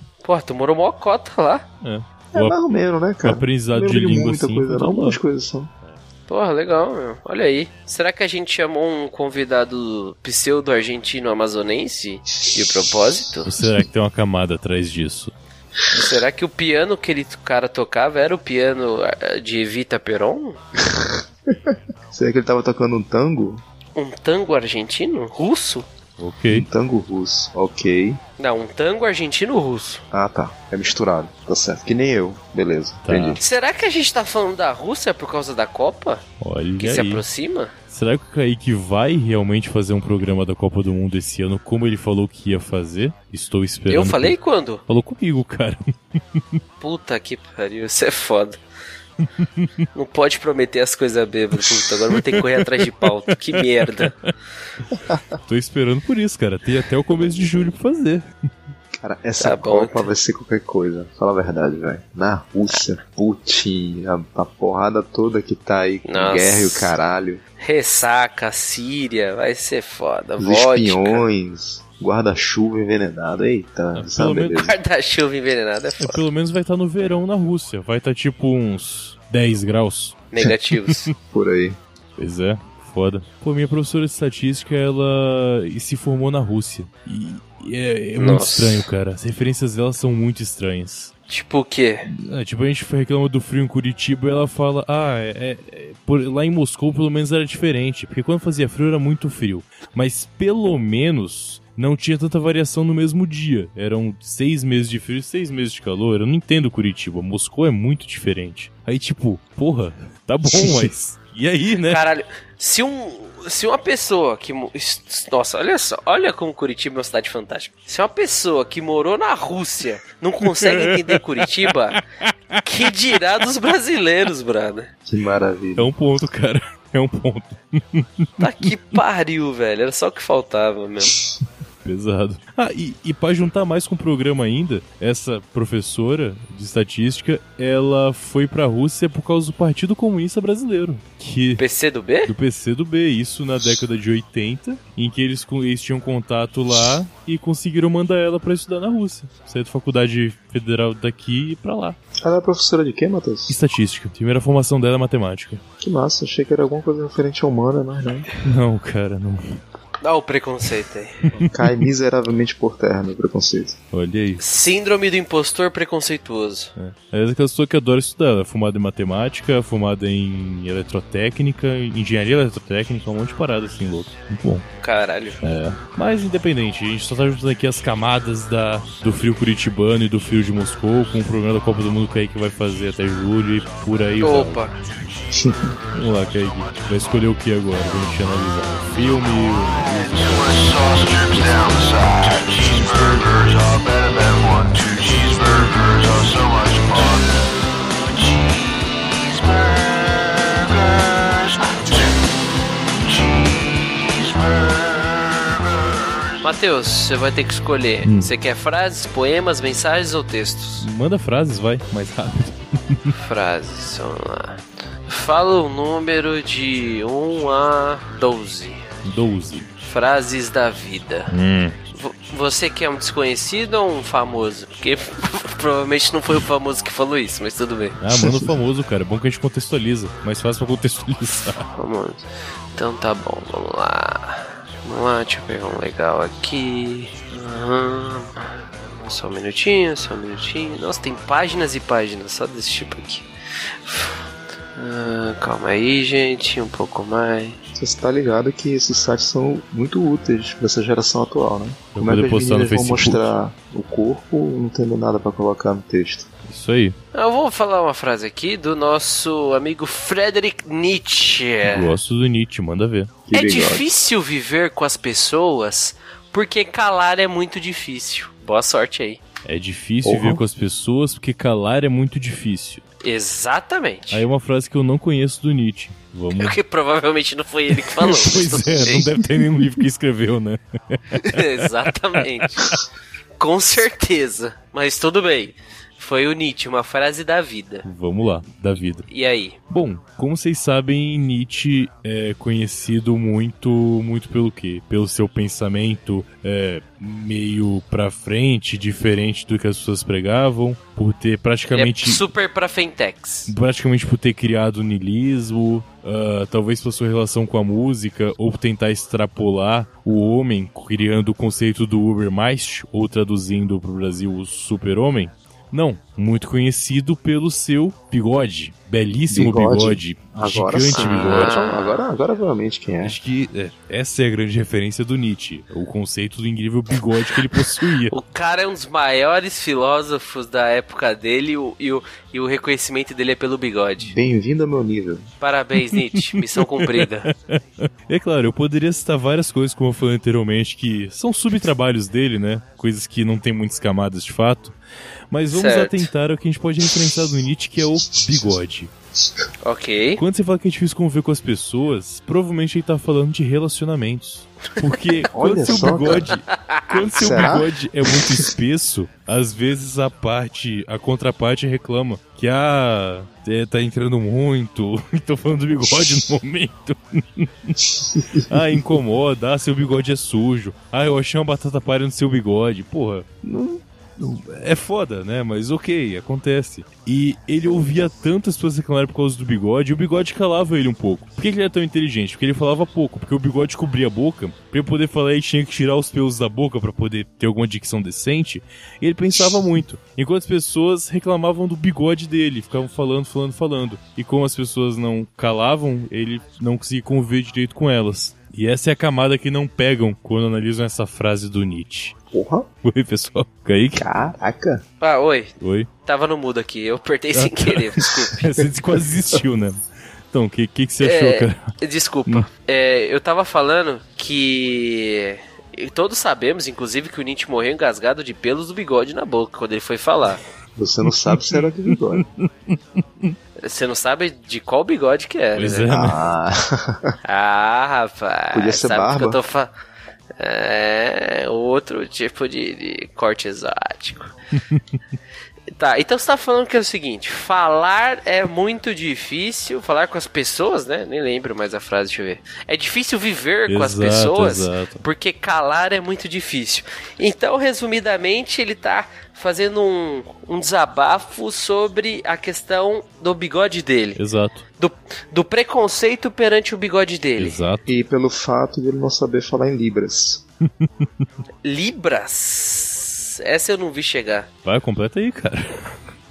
Pô, tu morou mó cota lá. É O mais ou menos, né, O cara? aprendizado Não de lembro língua, muita assim, coisa, foi não. da hora. Algumas coisas só. Porra, legal, meu. Olha aí. Será que a gente chamou um convidado pseudo-argentino-amazonense de propósito? Ou será que tem uma camada atrás disso? Será que o piano que ele o cara tocava era o piano ah, de Evita Peron? Será que ele tava tocando um tango? Um tango argentino? Russo? Ok. Um tango russo. Ok. Não, um tango argentino russo. Ah, tá. É misturado. Tá certo. Que nem eu. Beleza. Tá. Entendi. Será que a gente tá falando da Rússia por causa da Copa? Olha Que se aí. aproxima? Será que o Kaique vai realmente fazer um programa da Copa do Mundo esse ano, como ele falou que ia fazer? Estou esperando. Eu falei quando? Falou comigo, cara. Puta que pariu, isso é foda. Não pode prometer as coisas bêbado, puta, agora eu vou ter que correr atrás de pauta. Que merda. Tô esperando por isso, cara. Tem até o começo de julho pra fazer. Cara, essa Tá bom, Copa então. vai ser qualquer coisa. Fala a verdade, velho. Na Rússia, Putin, a, a porrada toda que tá aí com Nossa. guerra e o caralho. Ressaca, Síria, vai ser foda. Os Vodka. espiões, guarda-chuva envenenado. Eita, Ah, pelo essa é uma menos- beleza. Guarda-chuva envenenado é É, foda. pelo menos vai estar no verão na Rússia. Vai estar tipo uns 10 graus. Negativos. Por aí. Pois é, foda. Pô, minha professora de estatística, ela se formou na Rússia. E e é, é muito Nossa. estranho, cara. As referências dela são muito estranhas. Tipo o quê? É, tipo, a gente reclama do frio em Curitiba e ela fala: Ah, é, é- é- por- lá em Moscou pelo menos era diferente, porque quando fazia frio era muito frio. Mas pelo menos não tinha tanta variação no mesmo dia. Eram seis meses de frio e seis meses de calor. Eu não entendo Curitiba, Moscou é muito diferente. Aí, tipo, porra, tá bom, mas. E aí, né? Caralho, se um. Se uma pessoa que. mo- es- Nossa, olha só, olha como Curitiba é uma cidade fantástica. Se uma pessoa que morou na Rússia não consegue entender Curitiba, que dirá dos brasileiros, brother? Que maravilha. É um ponto, cara. É um ponto. Tá que pariu, velho. Era só o que faltava mesmo. Pesado. Ah, e, e pra juntar mais com o programa ainda, essa professora de estatística, ela foi pra Rússia por causa do Partido Comunista Brasileiro, que PC do B? do PC do B, isso na década de 80, em que eles, co- eles tinham contato lá e conseguiram mandar ela pra estudar na Rússia. Sair da faculdade federal daqui e pra lá. Ela é professora de quê, Matheus? Estatística. Primeira formação dela é matemática. Que massa, achei que era alguma coisa referente à humana, mas não. Não, cara, não. Dá o preconceito aí. Cai miseravelmente por terra meu preconceito. Olha aí. Síndrome do impostor preconceituoso. É aquela pessoa que adora estudar. Ela é formada em matemática, formada em eletrotécnica, engenharia eletrotécnica, um monte de parada assim, louco. Muito bom. Caralho. Mas independente, a gente só tá juntando aqui as camadas da, do frio curitibano e do frio de Moscou, com o programa da Copa do Mundo que o Kaique vai fazer até julho e por aí. vai. Opa. Vamos lá, Kaique. Vai escolher o que agora pra gente analisar? Filme, Sausage down the side. Two cheeseburgers, I'll bet I bet one. Two cheeseburgers, oh so much fun. Cheeseburgers, two cheeseburgers. Matheus, você vai ter que escolher. Hum. Você quer frases, poemas, mensagens ou textos? manda frases, vai, mais rápido. Frases, vamos lá. Fala o número de 1 a 12. 12. Frases da vida. Você que é um desconhecido ou um famoso? Porque provavelmente não foi o famoso que falou isso, mas tudo bem. Ah, mano famoso, cara. Bom que a gente contextualiza. Mais fácil pra contextualizar. Famoso. Então tá bom, vamos lá. Vamos lá, deixa eu pegar um legal aqui. Aham. Só um minutinho, só um minutinho. Nossa, tem páginas e páginas só desse tipo aqui. Ah, calma aí, gente, um pouco mais. Você está ligado que esses sites são muito úteis para essa geração atual, né? Eu Como é vou que as postar no meninas vão Facebook. mostrar o corpo não tendo nada para colocar no texto? Isso aí. Eu vou falar uma frase aqui do nosso amigo Frederick Nietzsche. Gosto do Nietzsche, manda ver. Que é legal. difícil viver com as pessoas porque calar é muito difícil. Boa sorte aí. É difícil Porra. ver com as pessoas porque calar é muito difícil. Exatamente. Aí é uma frase que eu não conheço do Nietzsche. Vamos. Porque provavelmente não foi ele que falou. Pois é, não deve ter nenhum livro que escreveu, né? Exatamente. Com certeza. Mas tudo bem. Foi o Nietzsche, uma frase da vida. Vamos lá, da vida. E aí? é Bom, como vocês sabem, Nietzsche é conhecido muito, muito pelo quê? Pelo seu pensamento é, meio pra frente, diferente do que as pessoas pregavam, por ter praticamente Ele é super pra Fentex. praticamente por ter criado o niilismo, ah, talvez pela sua relação com a música, ou por tentar extrapolar o homem, criando o conceito do Ubermeist, ou traduzindo para o Brasil o super-homem. Não, muito conhecido pelo seu bigode. Belíssimo Bigode? bigode. Agora gigante sim. bigode. Agora, agora, agora realmente quem é? Acho que é, essa é a grande referência do Nietzsche, o conceito do incrível bigode que ele possuía. O cara é um dos maiores filósofos da época dele e o, e o, e o reconhecimento dele é pelo bigode. Bem-vindo ao meu nível. Parabéns, Nietzsche. Missão cumprida. É claro, eu poderia citar várias coisas, como eu falei anteriormente, que são subtrabalhos dele, né? Coisas que não tem muitas camadas de fato. Mas vamos Certo. atentar ao que a gente pode referenciar do Nietzsche, que é o bigode. ok. Quando você fala que é difícil conviver com as pessoas, provavelmente ele tá falando de relacionamentos. Porque quando Olha seu só, bigode, quando seu Será? bigode é muito espesso, às vezes a parte, a contraparte reclama que ah, é, tá entrando muito, tô falando do bigode no momento. Ah, incomoda, ah, seu bigode é sujo. Ah, eu achei uma batata palha no seu bigode. Porra, não- não- é foda, né? Mas ok, acontece. E ele ouvia tantas pessoas reclamarem por causa do bigode, e o bigode calava ele um pouco. Por que que ele era tão inteligente? Porque ele falava pouco, porque o bigode cobria a boca. Pra ele poder falar, ele tinha que tirar os pelos da boca pra poder ter alguma dicção decente. E ele pensava muito. Enquanto as pessoas reclamavam do bigode dele, ficavam falando, falando, falando. E como as pessoas não calavam, ele não conseguia conviver direito com elas. E essa é a camada que não pegam quando analisam essa frase do Nietzsche. Porra, Oi, pessoal. Kaique? caraca. Ah, oi. Oi. Tava no mudo aqui. Eu apertei Ah, tá. sem querer. Desculpa. Você quase desistiu, né? Então, o que, que, que você achou, É. cara? Não. Desculpa. É, eu tava falando que. e Todos sabemos, inclusive, que o Nietzsche morreu engasgado de pelos do bigode na boca quando ele foi falar. Você não sabe se era de bigode. Você não sabe de qual bigode que era, Pois né? é, né? Ah, Ah, rapaz. Podia ser sabe do barba. Que eu tô fa... É, outro tipo de, de corte exótico. tá, então você tá falando que é o seguinte: falar é muito difícil, falar com as pessoas, né? Nem lembro mais a frase, deixa eu ver. É difícil viver com as Exato, pessoas exato. porque calar é muito difícil. Então, resumidamente, ele tá fazendo um, um desabafo sobre a questão do bigode dele Exato. do, do preconceito perante o bigode dele. Exato. e pelo fato de ele não saber falar em libras. Libras? Essa eu não vi chegar. Vai, completa aí, cara.